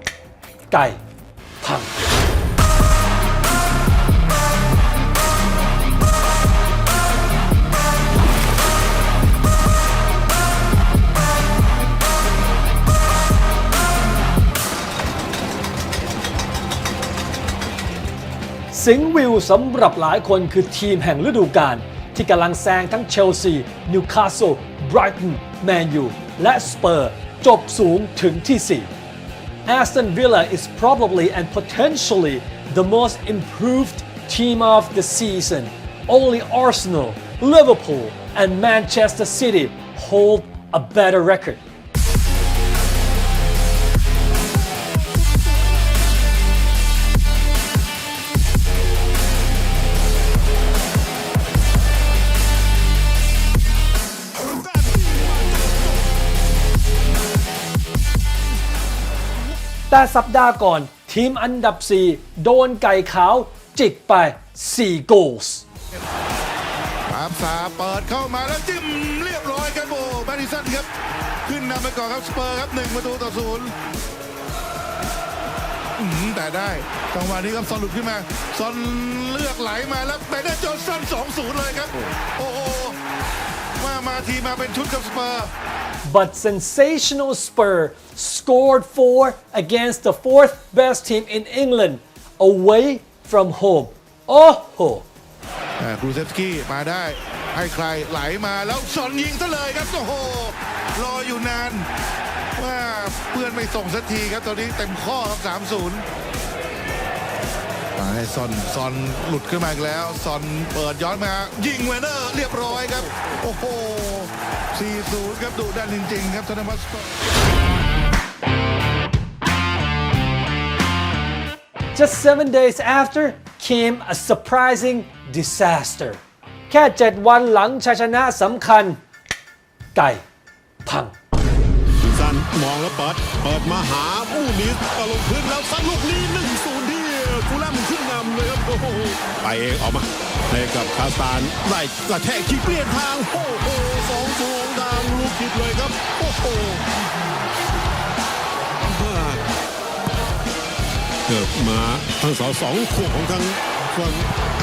ไก่พังสิงห์วิวสำหรับหลายคนคือทีมแห่งฤดูกาลที่กำลังแซงทั้งเชลซี นิวคาสเซิลไบรตันแมนยูและสเปอร์ จบสูงถึงที่ 4 Aston Villa is probably and potentially the most improved team of the season. Only Arsenal Liverpool and Manchester City hold a better record. แต่สัปดาห์ก่อน ทีมอันดับ 4 โดนไก่ขาวจิกไป4 goals ตามสาเปิดเข้ามาแล้วจิ้มเรียบร้อยครับโอ้แมดิสันครับ ขึ้นนำไปก่อนครับสเปอร์ครับหนึ่งประตูต่อศูนย์อื้อหือแต่ได้จังหวะนี้ครับซอนหลุดขึ้นมาซอนเลือกไหลมาแล้วไปได้จนซนสองศูนย์เลยครับ โอ้โห มามาทีมาเป็นชุดกับสเปอร์ but sensational Spur scored four against the fourth best team in England away from home. Oh, อ่ากรูเซฟสกี้มาได้ให้ใครไหลมาแล้วซอนยิงซะเลยครับ โอ้โห รออยู่นาน ว่าเพื่อนไม่ส่งสักทีครับ ตอนนี้เต็มข้อครับ 3-0มา ให้ซอนซอนหลุดขึ้นมาอีกแล้วซอนเปิดย้อนมา ยิงเวนเนอร์เรียบร้อยครับ โอ้โห 4-0 ครับดุดันจริง ๆ ครับธนวัฒน์สเปอร์ Just seven days after came a surprising disaster. แค่ 7 วันหลังชัยชนะสำคัญ ไก่ พังซันมองแล้วเปิด เปิดมาหาอู้นี้ก็ลงพื้นแล้วซันลูกนี้หนึ่งศูนย์ที่ ฟูลแลมขึ้นนำเลยครับโอ้โหไปเองออกมาให้กับคาสตานไล่กระแทกที่เปลี่ยนทางโอ้โหสองศูนย์ทางลูกคิดเลยครับโอ้โหเกิดมาทั้งเสาสองคู่ของทางฝั่ง